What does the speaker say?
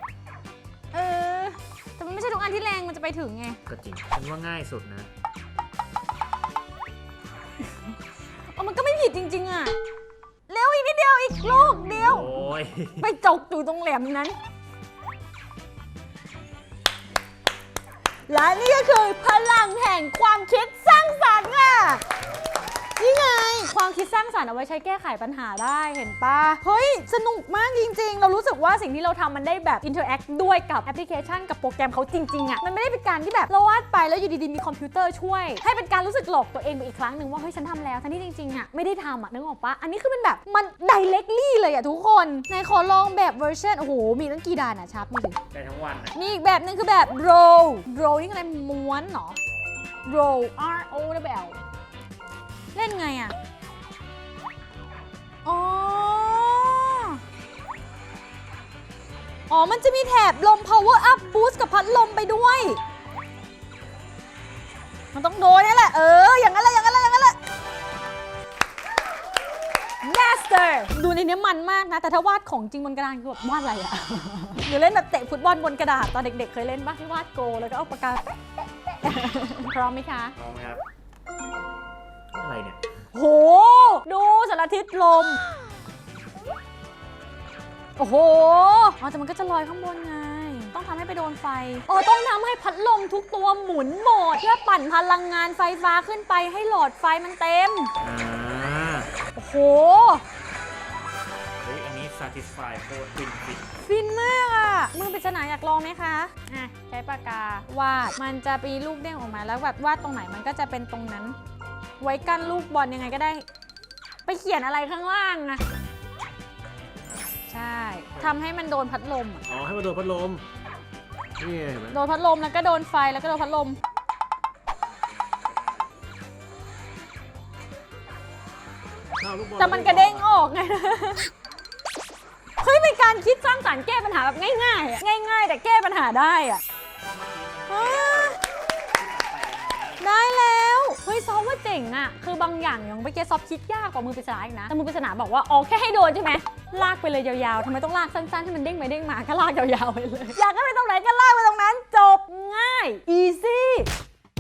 ทุกอันที่แรงมันจะไปถึงไง ก็จริงฉันว่าง่ายสุดนะ เออมันก็ไม่ผิดจริง ๆ อะ เร็วอีกนิดเดียวอีกลูกเดียว โอ้ย ไปจกอยู่ตรงแหลมนั้น และนี่ก็คือพลังแห่งความคิดสร้างสรรค์อะ นี่ไง ความคิดสร้างสรรค์เอาไว้ใช้แก้ไขปัญหาได้เห็นปะเฮ้ย สนุกมากจริง ๆ เรารู้สึกว่าสิ่งที่เราทำมันได้แบบอินเทอร์แอคด้วยกับแอปพลิเคชันกับโปรแกรมเขาจริงๆอะมันไม่ได้เป็นการที่แบบเราวาดไปแล้วอยู่ดีๆมีคอมพิวเตอร์ช่วย ให้เป็นการรู้สึกหลอกตัวเองไปอีกครั้งหนึ่งว่าเฮ้ยฉันทำแล้วทั้งที่จริงๆอะไม่ได้ทำอะนึกออกปะอันนี้คือเป็นแบบมัน directly เลยอะทุกคนในขอลองแบบเวอร์ชันโอ้โหมีตั้งกี่ด่านอะชับนี่ดิได้ทั้งวันนะมีอีกแบบหนึงคือแบบ roll roll นี่คืออะไรม้วนเหรอ roll R O W L เล่นไงอะอ๋อ อ๋อ มันจะมีแถบลม power up boost กับพัดลมไปด้วย มันต้องโดนนี่แหละ เออ อย่างนั้นแหละ อย่างนั้นแหละ อย่างนั้นแหละ master ดูในนี้มันมากนะ แต่ถ้าวาดของจริงบนกระดานคือแบบวาดอะไรอะหรือเล่นแบบเตะฟุตบอลบนกระดาษตอนเด็กๆ เคยเล่นปะที่วาดโก แล้วก็เอาปากกาพร้อมไหมคะ พร้อมครับ อะไรเนี่ย โห ดูสารทิศลม โอ้โหอ๋อแต่มันก็จะลอยข้างบนไง ต้องทำให้ไปโดนไฟโอ้ต้องทำให้พัดลมทุกตัวหมุนหมด เพื่อปั่นพลังงานไฟฟ้าขึ้นไปให้หลอดไฟมันเต็ม อ่า โอ้โห เฮ้ย อันนี้ satisfy โคตรฟินฟินฟินมากอะมือปริศนาอยากลองไหมคะ อะ ใช้ปากกาวาด มันจะมีลูกเด้งออกมาแล้วแบบวาดตรงไหนมันก็จะเป็นตรงนั้น ไว้กั้นลูกบอลยังไงก็ได้ ไปเขียนอะไรข้างล่างอะใช่ทำให้มันโดนพัดลมอะอ๋อ ให้มาโดนพัดลม นี่ไงเห็นไหมโดนพัดลมแล้วก็โดนไฟแล้วก็โดนพัดลมเอาลูกบอลแต่มันกระเด้งออกไง เฮ้ยเป็นการการคิดสร้างสรรค์แก้ปัญหาแบบง่ายๆอะง่าย ๆ แต่แก้ปัญหาได้อะอ่าได้แล้วเฮ้ย ซอฟว่าเจ๋งอะคือบางอย่างอย่างเมื่อกี้ซอฟคิดยากกว่ามือปริศนาอีกนะแต่มือปริศนาบอกว่าอ๋อแค่ให้โดนใช่ไหมลากไปเลยยาวๆทำไมต้องลากสั้นๆให้มันเด้งไปเด้งมาก็ลากยาวๆไปเลย อยากให้ไปตรงไหนก็ลากไปตรงนั้น จบง่าย easy